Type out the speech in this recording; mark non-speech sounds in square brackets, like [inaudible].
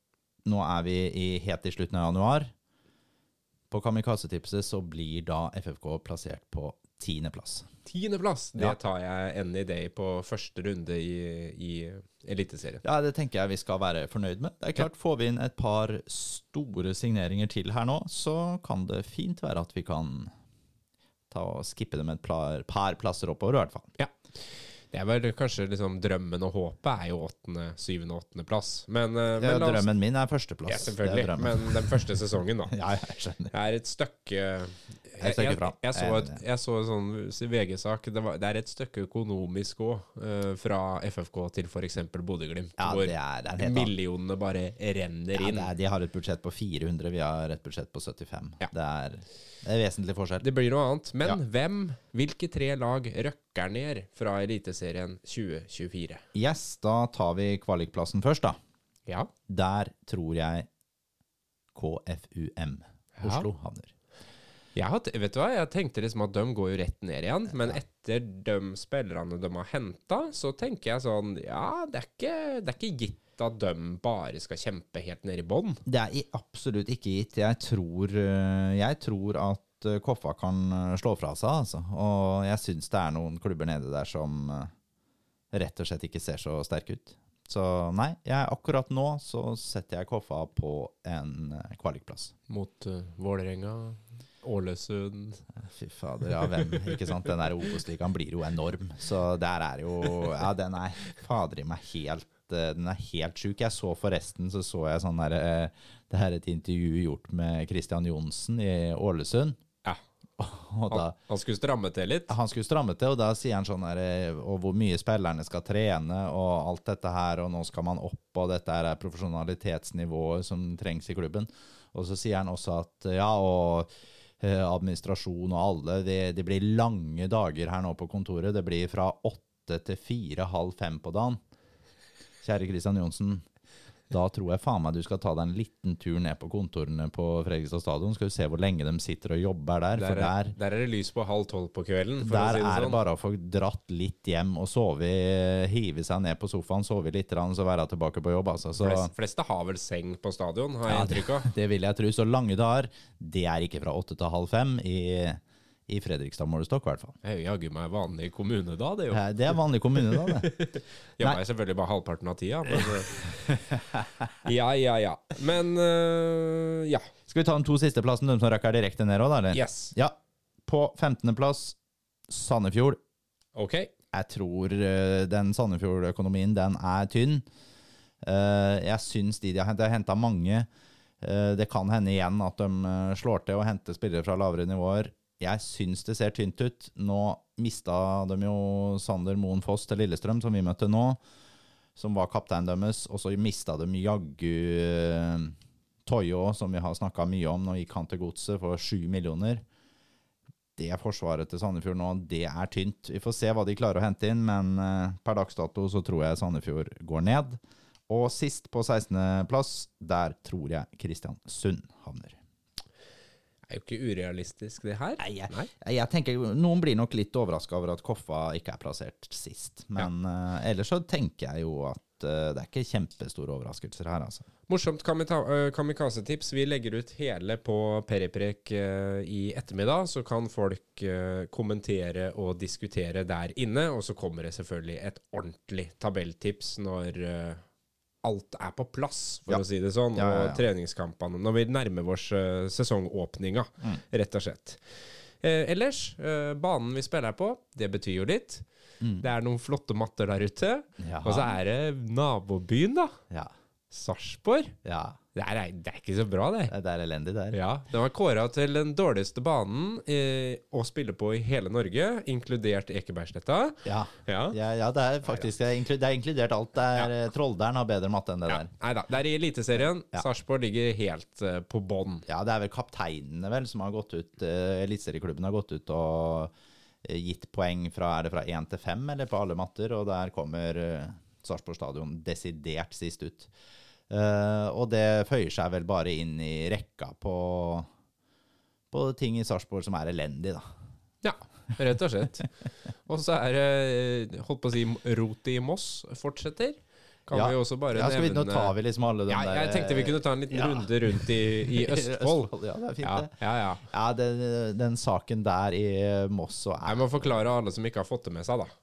Nå er vi i, helt i slutten av januar. På Kamikaze-tipset så blir da FFK plassert på tiendeplass. Tiendeplass, det Ja. tar jeg any day på første runde i, i Eliteserien. Ja, det tenker jeg vi skal være fornøyd med. Det er klart, Får vi inn et par store signeringer til her nå, så kan det fint være at vi kan ta og skippe dem et par, par plasser oppover, i hvert fall. Ja. Det er vel kanskje liksom drømmen og håpet er jo åttende, syvende og åttende plass. Men, eh, Ja, men oss- drømmen min er førsteplass. Ja, selvfølgelig. Men den første sesongen, da. [laughs] Ja, jeg skjønner. Det er Et stykke jeg, jeg, jeg, så Jeg et, jeg så en sånn VG-sak. Det, det er et stykke økonomisk òg, fra FFK til f.eks. Bodø-Glimt. Ja, hvor det er, det er millionene bare renner Ja, inn. er, de har et budsjett på 400, vi har et budsjett på 75. Ja. Det, er, det er vesentlig forskjell. Det blir noe annet. Men hvem, hvilke tre lag røkker ned fra Eliteserien 2024? Yes, da tar vi kvalikplassen først, da. Ja. Der tror jeg KFUM Ja. Oslo havner. Jeg, har, vet du hva? jeg tenkte liksom at de går jo rett ned igjen, men etter de spillerne de har henta, så tenker jeg sånn Ja, det er ikke, det er ikke gitt at de bare skal kjempe helt ned i bånn. Det er absolutt ikke gitt. Jeg tror, øh, jeg tror at øh, Koffa kan øh, slå fra seg, altså. Og jeg syns det er noen klubber nede der som rett og slett ikke ser så sterke ut. Så nei, jeg, akkurat nå så setter jeg Koffa på en kvalikplass. Mot uh, Vålerenga, Ålesund Fy fader, ja hvem, ikke sant? Den der Obos-ligaen blir jo enorm. Så der er jo Ja, den er fader i meg helt eh, Den er helt sjuk. Jeg så forresten så så jeg sånn der eh, Det her er et intervju gjort med Christian Johnsen i Ålesund. Ja. Da Han, skulle stramme til litt. han skulle stramme til, og da sier han sånn der, eh, Og hvor mye spillerne skal trene, og alt dette her, og nå skal man opp, og dette er profesjonalitetsnivået som trengs i klubben. Og så sier han også at ja, og administrasjon og alle, det, det blir lange dager her nå på kontoret. Det blir fra åtte til fire, halv fem på dagen. Kjære Kristian Johnsen. Da tror jeg faen meg du skal ta deg en liten tur ned på kontorene på Fredrikstad stadion. Skal du se hvor lenge de sitter og jobber der. Der er, der, der er det lys på halv tolv på kvelden. For der si det er det sånn. bare å få dratt litt hjem og sove, hive seg ned på sofaen, sove litt, så være tilbake på jobb. Altså. Så Flest, fleste har vel seng på stadion, har jeg Ja, inntrykk av. [laughs] det vil jeg tro. Så lange dager, det er ikke fra åtte til halv fem i, i Fredrikstad målestokk, i hvert fall. Det er jaggu meg vanlig kommune da, det er jo. Nei, Det er vanlig kommune, da. det. [laughs] Jeg er selvfølgelig bare halvparten av tida, men eh, Ja, ja, ja. Men eh, ja. Skal vi ta den to siste plassen, de som rekker direkte ned òg, da? eller? Yes. Ja. På 15.-plass Sandefjord. OK. Jeg tror eh, den Sandefjord-økonomien, den er tynn. Jeg syns de, de har henta- mange. Det kan hende igjen at de slår til og henter spillere fra lavere nivåer. Jeg syns det ser tynt ut. Nå mista de jo Sander Moen Foss til Lillestrøm, som vi møtte nå, som var kapteinen deres. Og så mista de jaggu eh, Toyo, som vi har snakka mye om. Nå gikk han til godset for sju millioner det forsvaret til Sandefjord nå, det er tynt. Vi får se hva de klarer å hente inn, men eh, per dags dato så tror jeg Sandefjord går ned. Og sist på 16.-plass, der tror jeg Kristiansund havner. Det er jo ikke urealistisk, det her. Nei, jeg, jeg tenker Noen blir nok litt overraska over at Koffa ikke er plassert sist. Men eh, ellers så tenker jeg jo at uh, det er ikke kjempestore overraskelser her, altså. Morsomt øh, kamikaze-tips. Vi legger ut hele på Periprek i ettermiddag, så kan folk kommentere og diskutere der inne. Og så kommer det selvfølgelig et ordentlig tabelltips når alt er på plass, for Ja. å si det sånn. Ja, ja. Og treningskampene. Når vi nærmer oss øh, sesongåpninga, Mm. rett og slett. Eh, ellers, eh, banen vi spiller på, det betyr jo litt. Mm. Det er noen flotte matter der ute. Og så er det nabobyen, da. Ja. Sarpsborg. ja. Det er, det er ikke så bra, det. Det er elendig det her. Ja, Den var kåra til den dårligste banen eh, å spille på i hele Norge, inkludert Ekebergsletta. Ja. Ja. Ja, ja, det er faktisk det er, inkludert, det er inkludert alt. Det er, eh, Trollderen har bedre matte enn det der. Nei da, det er i Eliteserien. Ja. Sarpsborg ligger helt eh, på bånn. Ja, det er vel kapteinene vel som har gått ut uh, Eliteserieklubben har gått ut og gitt poeng fra Er det fra én til fem, eller på alle matter? Og der kommer uh, Sarpsborg stadion desidert sist ut. Eh, og det føyer seg vel bare inn i rekka på, på ting i Sarpsborg som er elendig, da. Ja, rett og slett. [laughs] Og så er det, eh, holdt på å si, rotet i Moss fortsetter. Kan Ja. vi også bare Ja, vi, nå tar vi liksom alle de ja, der Jeg tenkte vi kunne ta en liten Ja. runde rundt i, i [laughs] Østfold. Ja, det er fint, Ja, det. ja, ja. Den, den saken der i Moss og Jeg må forklare alle som ikke har fått det med seg, da.